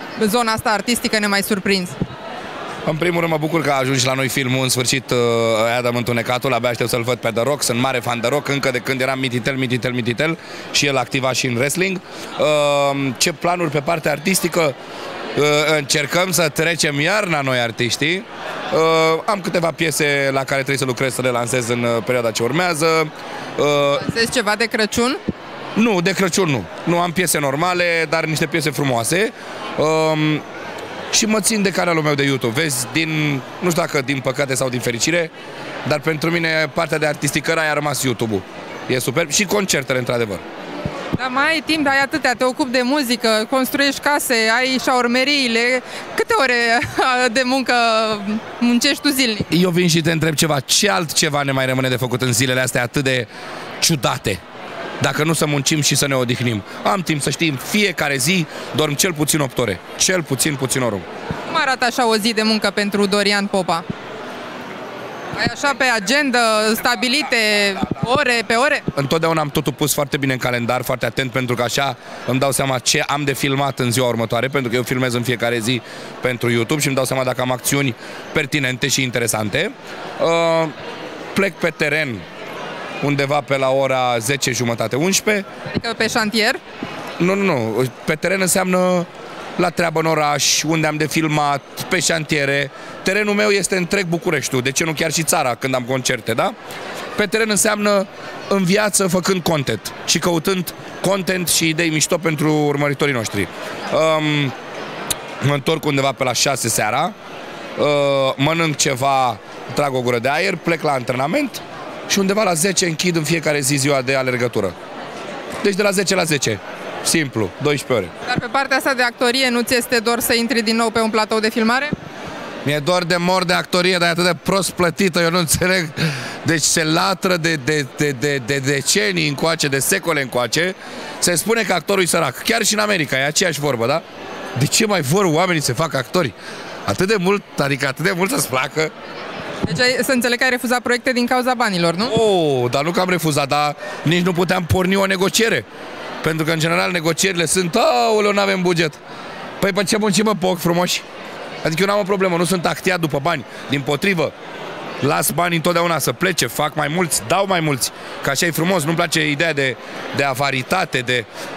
zona asta artistică ne mai surprins? În primul rând mă bucur că a ajuns la noi filmul, în sfârșit uh, Adam Întunecatul, abia aștept să-l văd pe The Rock, sunt mare fan de Rock, încă de când eram Mititel, Mititel, Mititel și el activa și în wrestling. Uh, ce planuri pe partea artistică? Uh, încercăm să trecem iarna noi artiștii. Am câteva piese la care trebuie să lucrez să le lansez în perioada ce urmează. Lansezi ceva de Crăciun? Nu, de Crăciun nu. Nu am piese normale, dar niște piese frumoase. Um, și mă țin de canalul meu de YouTube. Vezi, din, nu știu dacă din păcate sau din fericire, dar pentru mine partea de artisticări a rămas YouTube-ul. E superb și concertele, într-adevăr. Dar mai ai timp, ai atâtea, te ocupi de muzică, construiești case, ai șaurmeriile. Câte ore de muncă muncești tu zilnic? Eu vin și te întreb ceva. Ce altceva ne mai rămâne de făcut în zilele astea atât de ciudate? Dacă nu să muncim și să ne odihnim. Am timp să știm, fiecare zi dorm cel puțin 8 ore. Cel puțin puțin oră. Cum arată așa o zi de muncă pentru Dorian Popa? Ai așa pe agenda stabilite ore pe ore? Întotdeauna am totul pus foarte bine în calendar, foarte atent, pentru că așa îmi dau seama ce am de filmat în ziua următoare, pentru că eu filmez în fiecare zi pentru YouTube și îmi dau seama dacă am acțiuni pertinente și interesante. Uh, plec pe teren undeva pe la ora 10 jumătate 11. Adică pe șantier? Nu, nu, nu. Pe teren înseamnă la treabă în oraș, unde am de filmat, pe șantiere. Terenul meu este întreg Bucureștiul, de ce nu chiar și țara când am concerte, da? Pe teren înseamnă în viață făcând content și căutând content și idei mișto pentru urmăritorii noștri. Um, mă întorc undeva pe la 6 seara, uh, mănânc ceva, trag o gură de aer, plec la antrenament, și undeva la 10 închid în fiecare zi ziua de alergătură. Deci de la 10 la 10. Simplu, 12 ore. Dar pe partea asta de actorie nu ți este dor să intri din nou pe un platou de filmare? Mi-e doar de mor de actorie, dar e atât de prost plătită, eu nu înțeleg. Deci se latră de, de, de, de, de decenii încoace, de secole încoace. Se spune că actorul e sărac. Chiar și în America e aceeași vorbă, da? De ce mai vor oamenii să facă actori? Atât de mult, adică atât de mult să-ți placă. Deci ai, să înțeleg că ai refuzat proiecte din cauza banilor, nu? Oh, dar nu că am refuzat, dar nici nu puteam porni o negociere. Pentru că, în general, negocierile sunt, aoleu, nu avem buget. Păi pe ce muncim, mă, poc frumoși? Adică eu n-am o problemă, nu sunt actiat după bani. Din potrivă, las bani întotdeauna să plece, fac mai mulți, dau mai mulți. Că așa e frumos, nu-mi place ideea de, de avaritate, de...